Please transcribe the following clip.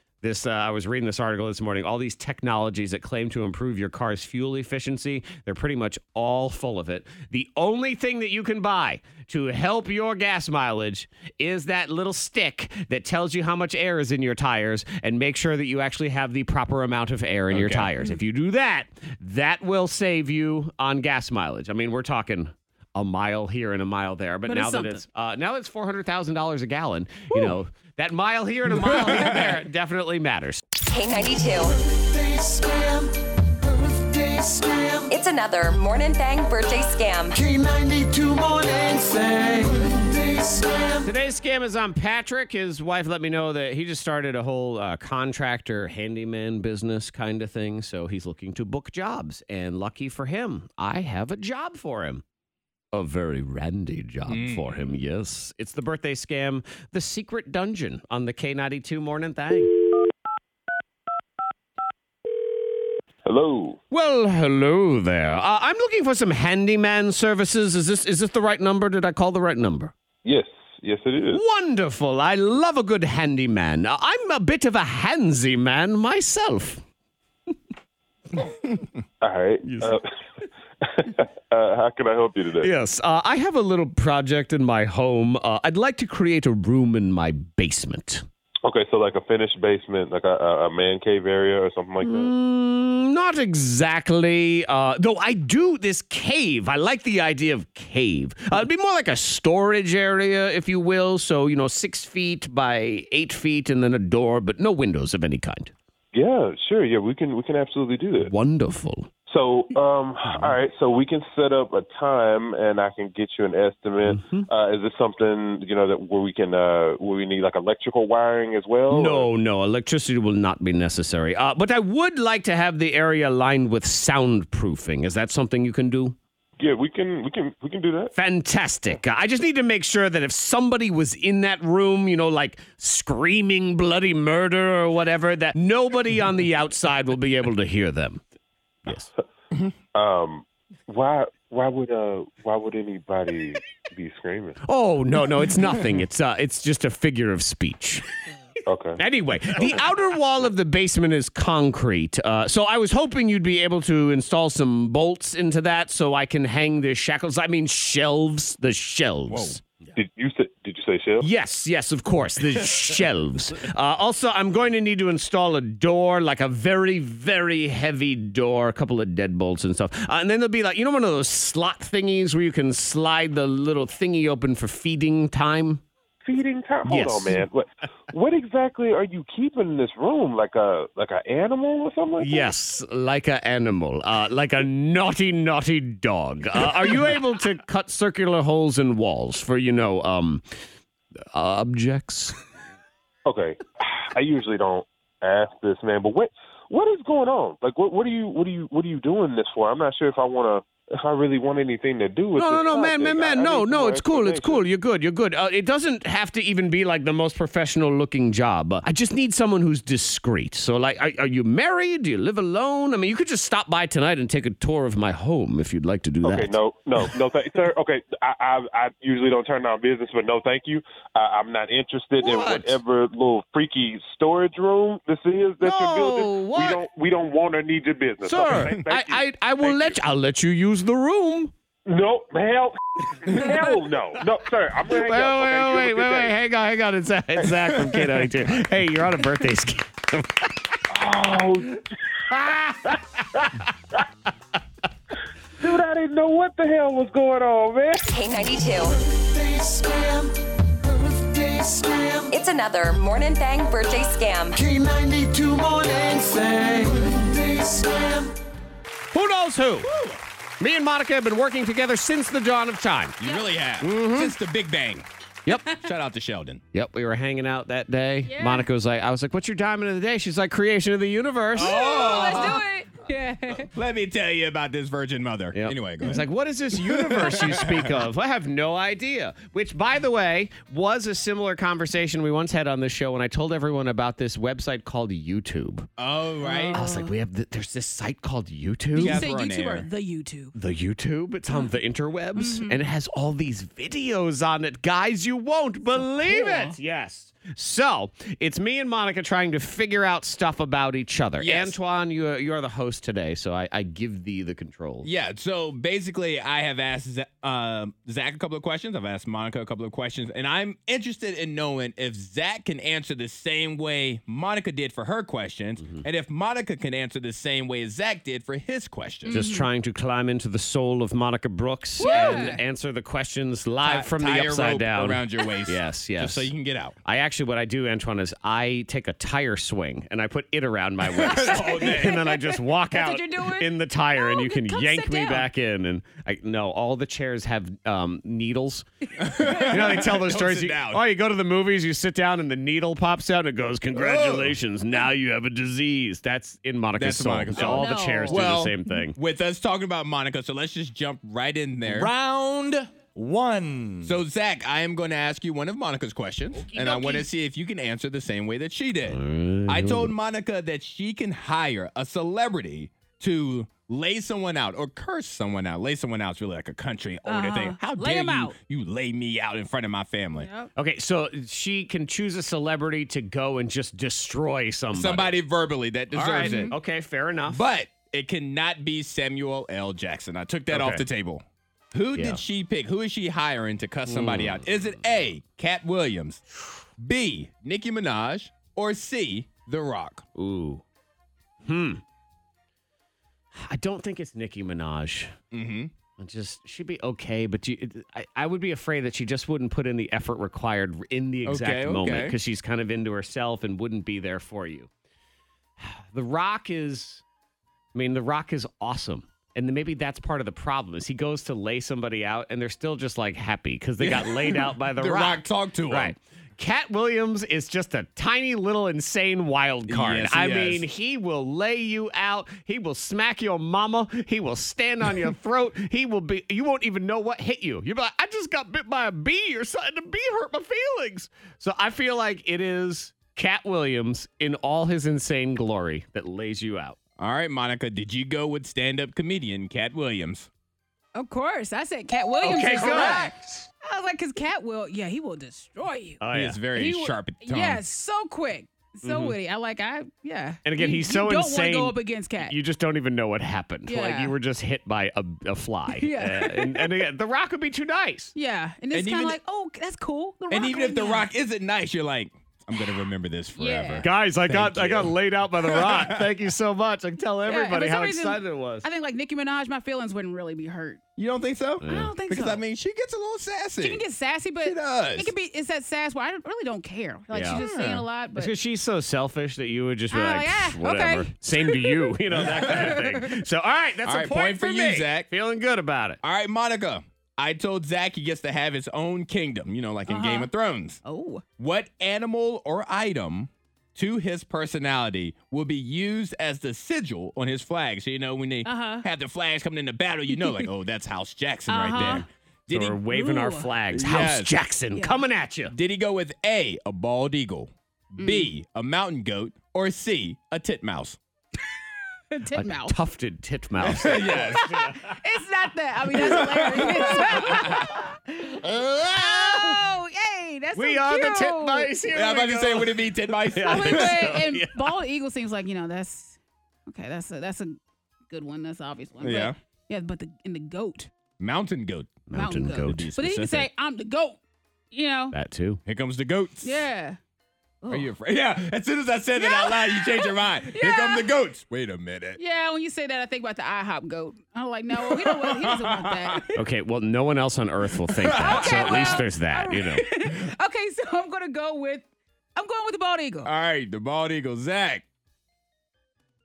this uh, i was reading this article this morning all these technologies that claim to improve your car's fuel efficiency they're pretty much all full of it the only thing that you can buy to help your gas mileage is that little stick that tells you how much air is in your tires and make sure that you actually have the proper amount of air in your Okay. tires if you do that that will save you on gas mileage i mean we're talking a mile here and a mile there, but, But it's now that something. it's uh, now it's four hundred thousand dollars a gallon, you know that mile here and a mile here there definitely matters. K92. It's another Morning Thang birthday scam. Today's scam is on Patrick. His wife let me know that he just started a whole uh, contractor handyman business kind of thing, so he's looking to book jobs. And lucky for him, I have a job for him. A very randy job for him, yes. It's the birthday scam, The Secret Dungeon on the K92 Morning Thing. Hello. Well, hello there. Uh, I'm looking for some handyman services. Is this is this the right number? Did I call the right number? Yes, yes, it is. Wonderful. I love a good handyman. Uh, I'm a bit of a handsy man myself. All right. Uh, uh, how can I help you today? Yes, uh, I have a little project in my home. Uh, I'd like to create a room in my basement. Okay, so like a finished basement, like a, a a man cave area or something like that. Mm, not exactly. Uh, though I do this cave. I like the idea of cave. Uh, it'd be more like a storage area, if you will. So, you know, six feet by eight feet and then a door, but no windows of any kind. Yeah, sure. Yeah, we can we can absolutely do that. Wonderful. So, um, all right. So we can set up a time, and I can get you an estimate. Mm-hmm. Uh, is this something you know that where we can uh, where we need like electrical wiring as well? No, no, electricity will not be necessary. Uh, but I would like to have the area lined with soundproofing. Is that something you can do? Yeah, we can we can we can do that. Fantastic. I just need to make sure that if somebody was in that room, you know, like screaming bloody murder or whatever, that nobody on the outside will be able to hear them. Yes. Um, why why would uh why would anybody be screaming? Oh, no, no, it's nothing. It's uh it's just a figure of speech. Okay. Anyway, the outer wall of the basement is concrete. Uh, so I was hoping you'd be able to install some bolts into that so I can hang the shackles. I mean, shelves, the shelves. Did you say did you say shell? Yes, yes, of course, the shelves. Uh, also, I'm going to need to install a door, like a very, very heavy door, a couple of deadbolts and stuff. Uh, and then there'll be like, you know, one of those slot thingies where you can slide the little thingy open for feeding time? Feeding time. Hold Yes. on, man. What what exactly are you keeping in this room? Like a like an animal or something? Like that? Yes, like an animal, uh, like a naughty, naughty dog. Uh, are you able to cut circular holes in walls for, you know, um, objects? Okay. I usually don't ask this, man, but what what is going on? Like what what are you what are you what are you doing this for? I'm not sure if I want to if I really want anything to do with No, no, this no, man, project. man, I- man. I No, need no, more it's cool. It's explanation. cool. You're good. You're good. Uh, it doesn't have to even be like the most professional looking job. Uh, I just need someone who's discreet. So, like, are, are you married? Do you live alone? I mean, you could just stop by tonight and take a tour of my home if you'd like to do that. Okay, no, no, no, thank sir. Okay, I, I I usually don't turn down business, but no, thank you. I, I'm not interested in What? whatever little freaky storage room this is that No, you're building. what? We don't we don't want or need your business. Sir, okay, thank, I, thank you. I, I will let you, I'll let you use the room. no, hell, hell, no, no, sir. I'm gonna hang Wait, wait, up. Okay, you have wait, a wait, good wait, day. hang on, hang on. It's Zach, it's Zach from K92. Hey, you're on a birthday scheme. Oh. Dude, I didn't know what the hell was going on, man. K92. It's another Morning Thang birthday scam. Who knows who? Me and Monica have been working together since the dawn of time. You really have. Since the Big Bang. Yep. Shout out to Sheldon. Yep, we were hanging out that day. Yeah. Monica was like, I was like, what's your diamond of the day? She's like, creation of the universe. Oh, Let's do it. Yeah. Let me tell you about this virgin mother. Yep. Anyway, go It's ahead. like, what is this universe you speak of? I have no idea. Which, by the way, was a similar conversation we once had on this show when I told everyone about this website called YouTube. oh, right. I was like, we have th- there's this site called YouTube. Did Yeah, you say we're on YouTube air. or the YouTube? the YouTube. It's on the interwebs, Mm-hmm. and it has all these videos on it. Guys, you won't believe it. Yes. So it's me and Monica trying to figure out stuff about each other. Yes. Antoine, you you are the host today, so I, I give thee the control. Yeah, so basically, I have asked Z- uh, Zach a couple of questions. I've asked Monica a couple of questions, and I'm interested in knowing if Zach can answer the same way Monica did for her questions, Mm-hmm. and if Monica can answer the same way as Zach did for his questions. Just trying to climb into the soul of Monica Brooks and answer the questions live Tie- from tie the a upside rope down. around your waist. Yes, yes. Just so you can get out. I actually, what I do, Antoine, is I take a tire swing and I put it around my waist, Oh, and then I just walk That's out what you're doing? in the tire, and No, you then can come yank sit me down. back in. And I no, all the chairs have um, needles. you know, they tell those Don't stories. sit You, down. oh, you go to the movies, you sit down, and the needle pops out, and it goes, "Congratulations, now you have a disease." That's in Monica's Oh. That's soul. Monica's soul. All the No. chairs Well, do the same thing. With us talking about Monica, so let's just jump right in there. Round one. So, Zach, I am going to ask you one of Monica's questions, and I want to see if you can answer the same way that she did. I told Monica that she can hire a celebrity to lay someone out or curse someone out. Lay someone out is really like a country older Uh-huh. thing. How Lay dare 'em you? out. You lay me out in front of my family. Yep. Okay, so she can choose a celebrity to go and just destroy somebody. Somebody verbally that All right. deserves it, Okay, fair enough. but it cannot be Samuel L. Jackson. I took that off Okay. the table. Who Yeah. did she pick? Who is she hiring to cuss somebody out? Is it A, Cat Williams, B, Nicki Minaj, or C, The Rock? Ooh. Hmm. I don't think it's Nicki Minaj. Mm-hmm. I Just she'd be okay, but you, it- I, I would be afraid that she just wouldn't put in the effort required in the exact Okay, moment okay. because she's kind of into herself and wouldn't be there for you. The Rock is, I mean, The Rock is awesome, and then maybe that's part of the problem is he goes to lay somebody out and they're still just like happy because they got laid out by The, The Rock talked to him. Right. Cat Williams is just a tiny little insane wild card. Yes, he I is. mean, he will lay you out. He will smack your mama. He will stand on your throat. He will be, you won't even know what hit you. You'll be like, I just got bit by a bee or something. The bee hurt my feelings. So I feel like it is Cat Williams in all his insane glory that lays you out. All right, Monica, did you go with stand up comedian Cat Williams? Of course. I said Cat Williams. Okay, is good. right. I was like, because Cat will, yeah, he will destroy you. Oh, he yeah. is very He will- sharp at the tongue. Yeah, so quick. So Mm-hmm. witty. I like, I, yeah. And again, You- he's so you don't insane. want to go up against Cat. You just don't even know what happened. Like Yeah. you were just hit by a, a fly. Yeah. Uh, and, and again, The Rock would be too nice. yeah. And it's kind of And even- like, oh, that's cool. The And Rock even if right The now. Rock isn't nice, you're like, I'm going to remember this Yeah. forever. Guys, I got I you. got laid out by the rock. Thank you so much. I can tell Yeah, and everybody for how some reason, excited it was. I think like Nicki Minaj, my feelings wouldn't really be hurt. You don't think so? I don't think because, so. I mean, she gets a little sassy. She can get sassy, but She does. it can be it's that sass where I don't- really don't care. Like Yeah. she's just saying a lot, It's but because she's so selfish that you would just be Oh, like, yeah, "Pff, whatever. okay." Same to you, you know, that kind of thing. So, all right, that's All a right, point, point for you, me. Zach. Feeling good about it. All right, Monica. I told Zach he gets to have his own kingdom, you know, like in Game of Thrones. Uh-huh. oh, What animal or item to his personality will be used as the sigil on his flag? So, you know, when they Uh-huh. have the flags coming into battle, you know, like, oh, that's House Jackson right there. So Did we're he, waving our Ooh. flags. House Yes. Jackson Yeah. coming at you. did he go with A, a bald eagle, B, Mm. a mountain goat, or C, a titmouse? A titmouse. tufted titmouse. yes. it's not that. I mean, that's hilarious. oh, yay, that's we so are the cute. titmice here. I'm we about to go. say, would it be titmice? Yeah. Oh, wait, think wait, so, and yeah. bald eagle seems like you know that's okay. That's a that's a good one. That's an obvious one. but- Yeah. yeah, but the and the goat, Mountain goat. Mountain mountain goat. goat. Be but then you can specific. say I'm the goat. You know, That too. Here comes the goats. yeah. Are you afraid? Yeah. As soon as I said that out loud, you changed your mind. Here Yeah. come the goats. Wait a minute. Yeah, when you say that, I think about the IHOP goat. I'm like, no, he, don't, he doesn't want that. Okay, well, no one else on earth will think that. so Okay, at least well, there's that, you know. okay, so I'm gonna go with, I'm going with the bald eagle. All right, the bald eagle, Zach.